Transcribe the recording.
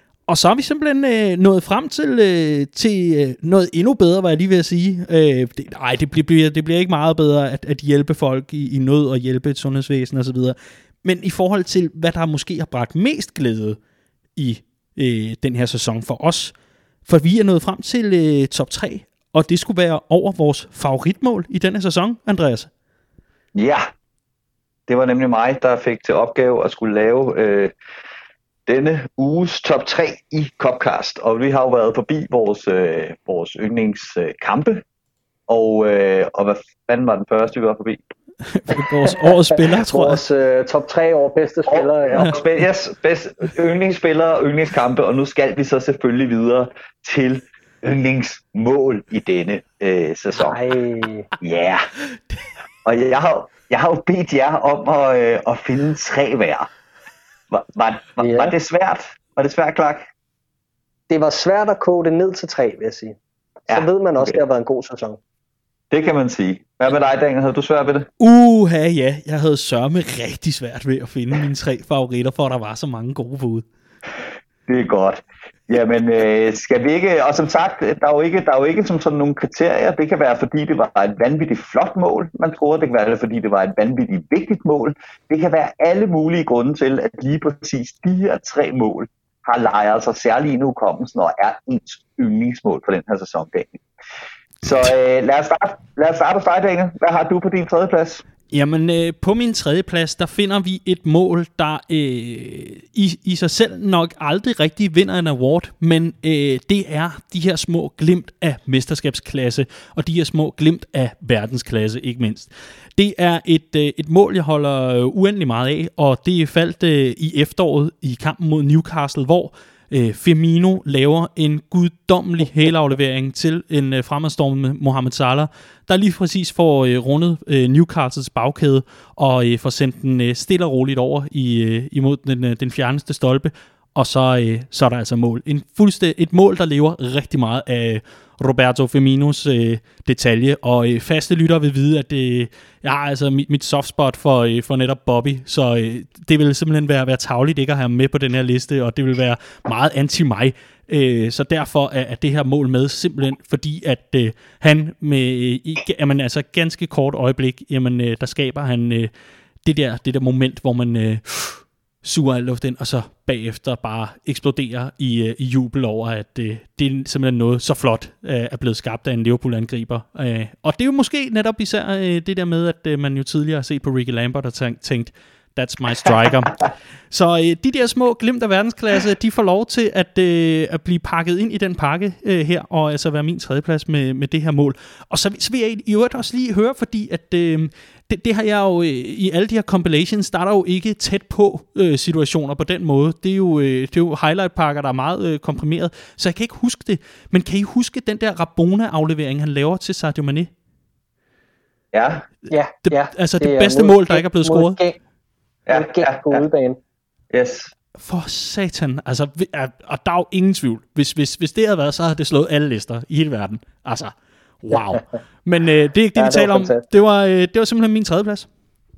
Og så er vi simpelthen øh, nået frem til, øh, til øh, noget endnu bedre, hvad jeg lige vil sige. Øh, det, nej, det bliver, det bliver ikke meget bedre at, at hjælpe folk i, i nød og hjælpe et sundhedsvæsen osv. Men i forhold til, hvad der måske har bragt mest glæde i øh, den her sæson for os, for vi er nået frem til øh, top 3, og det skulle være over vores favoritmål i denne sæson, Andreas. Ja, det var nemlig mig, der fik til opgave at skulle lave øh, denne uges top 3 i Copcast. Og vi har jo været forbi vores, øh, vores yndlingskampe. Øh, og, øh, og hvad fanden var den første, vi var forbi? vores årets spiller, tror jeg. Vores øh, top 3 år bedste spillere, ja. Yes, bedst, yndlingsspillere og yndlingskampe, og nu skal vi så selvfølgelig videre til yndlingsmål i denne øh, sæson. Ja. Yeah. Og jeg har, jeg har jo bedt jer om at, øh, at finde tre hver. Var, var, var, yeah. var det svært? Var det svært, Clark? Det var svært at kode det ned til tre, vil jeg sige. Så ja, ved man også, okay. at det har været en god sæson. Det kan man sige. Hvad med dig, Daniel? Havde du svært ved det? Uha, ja. Jeg havde sørme rigtig svært ved at finde mine tre favoritter, for der var så mange gode bud. Det er godt. Jamen, øh, skal vi ikke... Og som sagt, der er jo ikke, der er jo ikke som sådan nogle kriterier. Det kan være, fordi det var et vanvittigt flot mål, man tror. Det kan være, fordi det var et vanvittigt vigtigt mål. Det kan være alle mulige grunde til, at lige præcis de her tre mål har lejret sig særligt i hukommelsen og er ens yndlingsmål for den her sæson, Daniel. Så øh, lad, os starte, lad os starte hos dig, Daniel. Hvad har du på din tredje plads? Jamen, øh, på min tredje plads, der finder vi et mål, der øh, i, i sig selv nok aldrig rigtig vinder en award, men øh, det er de her små glimt af mesterskabsklasse, og de her små glimt af verdensklasse, ikke mindst. Det er et, øh, et mål, jeg holder øh, uendelig meget af, og det faldt øh, i efteråret i kampen mod Newcastle, hvor øh, Øh, Firmino laver en guddommelig hælaflevering til en øh, fremadstormende Mohamed Salah, der lige præcis får øh, rundet øh, Newcastles bagkæde og øh, får sendt den øh, stille og roligt over i, øh, imod den, øh, den fjerneste stolpe, og så, øh, så er der altså mål. En fuldstæ- et mål, der lever rigtig meget af Roberto Firminos øh, detalje, og øh, faste lytter vil vide, at øh, det ja, altså mit, mit softspot for, øh, for netop Bobby, så øh, det vil simpelthen være, være tavligt ikke at have ham med på den her liste, og det vil være meget anti-mig. Øh, så derfor er, er det her mål med simpelthen, fordi at øh, han med øh, jamen, altså ganske kort øjeblik, jamen, øh, der skaber han øh, det, der, det der moment, hvor man... Øh, suger al luft ind, og så bagefter bare eksploderer i, øh, i jubel over, at øh, det er simpelthen noget så flot øh, er blevet skabt af en Liverpool-angriber. Øh, og det er jo måske netop især øh, det der med, at øh, man jo tidligere har set på Ricky Lambert og tænkt, tænkt That's my striker. så øh, de der små glimt af verdensklasse, de får lov til at, øh, at blive pakket ind i den pakke øh, her, og altså være min tredjeplads med, med det her mål. Og så, så vil jeg i øvrigt også lige høre, fordi at øh, det, det har jeg jo øh, i alle de her compilations, er der jo ikke tæt på øh, situationer på den måde. Det er jo, øh, det er jo highlight-pakker, der er meget øh, komprimeret, så jeg kan ikke huske det. Men kan I huske den der Rabona-aflevering, han laver til Sadio Mane? Ja. Ja, det, ja. Altså det, det bedste mål, der ikke er blevet scoret. Ja, ja, ja, på udebane. Yes. For satan. Altså, og der er jo ingen tvivl. Hvis, hvis, hvis det havde været, så havde det slået alle lister i hele verden. Altså, wow. Men øh, det er ikke det, ja, vi taler om. Det var, øh, det var simpelthen min tredje plads.